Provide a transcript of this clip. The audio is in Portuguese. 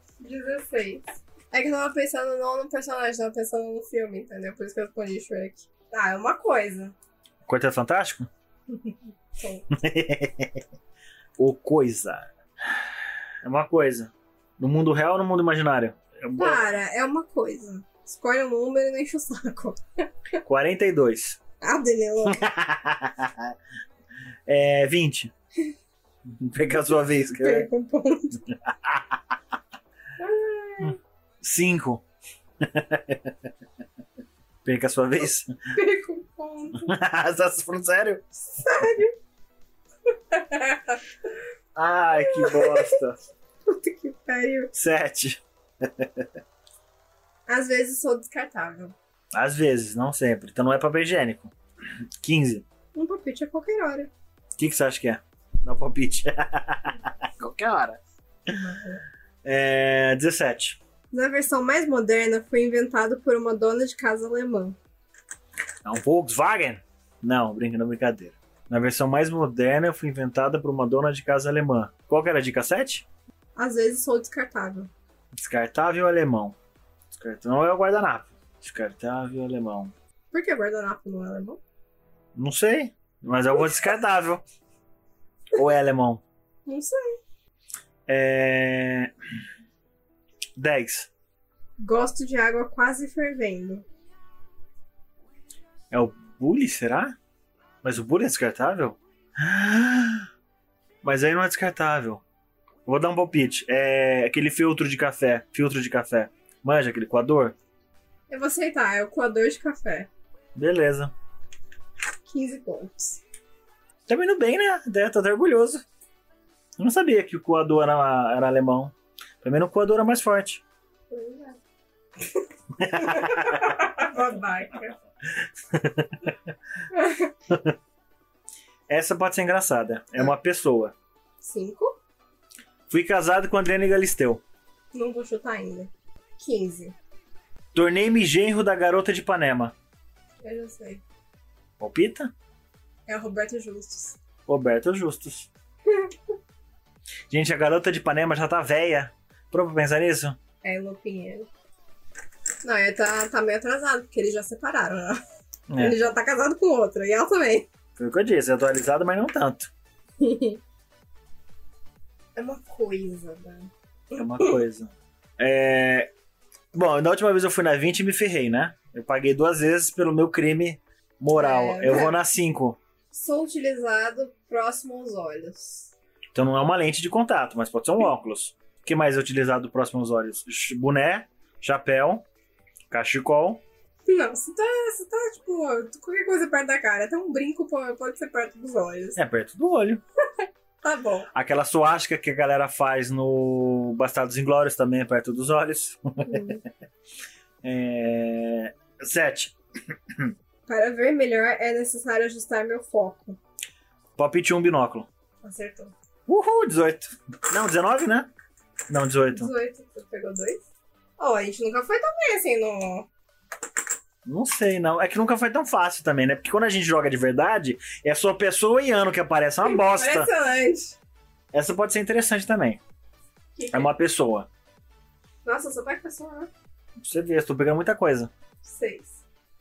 16. É que eu tava pensando não no personagem, tava pensando no filme, entendeu? Por isso que eu respondi Shrek. Ah, é uma coisa. Quarteto Fantástico? Sim. Ou coisa? É uma coisa. No mundo real ou no mundo imaginário? É uma- Para, é uma coisa. Escolhe um número e não enche o saco. 42. Ah, Danilo. é 20. Pega a sua vez. Perca um ponto. 5. Perca a sua vez. Perca um ponto. Você tá falando sério? Ai, que bosta. Puta que pariu. 7. Às vezes sou descartável. Às vezes, não sempre. Então não é papel higiênico. 15. Um palpite a qualquer hora. O que, que você acha que é? Dá um palpite. Qualquer hora. É, 17. Na versão mais moderna, foi inventado por uma dona de casa alemã. É um Volkswagen? Não, brincando, é brincadeira. Na versão mais moderna, foi inventada por uma dona de casa alemã. Qual que era a dica 7? Às vezes sou descartável. Descartável alemão. Descartável é o guardanapo. Descartável alemão. Por que guardanapo não é alemão? Não sei, mas é o descartável. Ou é alemão? Não sei. É... 10. Gosto de água quase fervendo. É o bully, será? Mas o bully é descartável? Mas aí não é descartável. Vou dar um palpite. É aquele filtro de café. Filtro de café. Manja aquele coador? Eu vou aceitar, é o coador de café. Beleza. 15 pontos. Tá indo bem, né? Até, tô até orgulhoso. Eu não sabia que o coador era, era alemão. Primeiro, o coador era mais forte. Pois é. Babaca. Essa pode ser engraçada. É uma pessoa. Cinco? Fui casado com a Adriana Galisteu. Não vou chutar ainda. 15. Tornei-me genro da garota de Ipanema. Eu já sei. Palpita? É o Roberto Justus. Roberto Justus. Gente, a garota de Ipanema já tá véia. Prova pra pensar nisso? É Elô Pinheiro. Não, ele tá, tá meio atrasado, porque eles já separaram, né? É. Ele já tá casado com outra. E ela também. Foi o que eu disse, atualizado, mas não tanto. É uma coisa, né? É uma coisa. É... Bom, da última vez eu fui na 20 e me ferrei, né? Eu paguei duas vezes pelo meu crime moral. É. Eu vou na 5. Sou utilizado próximo aos olhos. Então não é uma lente de contato, mas pode ser um óculos. O que mais é utilizado próximo aos olhos? Ch- Boné, chapéu, cachecol. Não, se tá, se tá, tipo, qualquer coisa perto da cara. Até um brinco pô, pode ser perto dos olhos. É perto do olho. Tá bom. Aquela suástica que a galera faz no Bastardos Inglórios também é perto dos olhos. Hum. É... Sete. Para ver melhor, é necessário ajustar meu foco. Palpite um binóculo. Acertou. Uhul, 18. Não, 19, né? Não, 18. 18. Tu pegou dois? Ó, a gente nunca foi tão bem assim no. Não sei, não. É que nunca foi tão fácil também, né? Porque quando a gente joga de verdade, é só pessoa e ano que aparece. É uma bosta. Impressionante. Essa pode ser interessante também. Que que É uma pessoa. Nossa, eu sou pai pessoa, né? Pra Você vê, estou pegando muita coisa. Seis.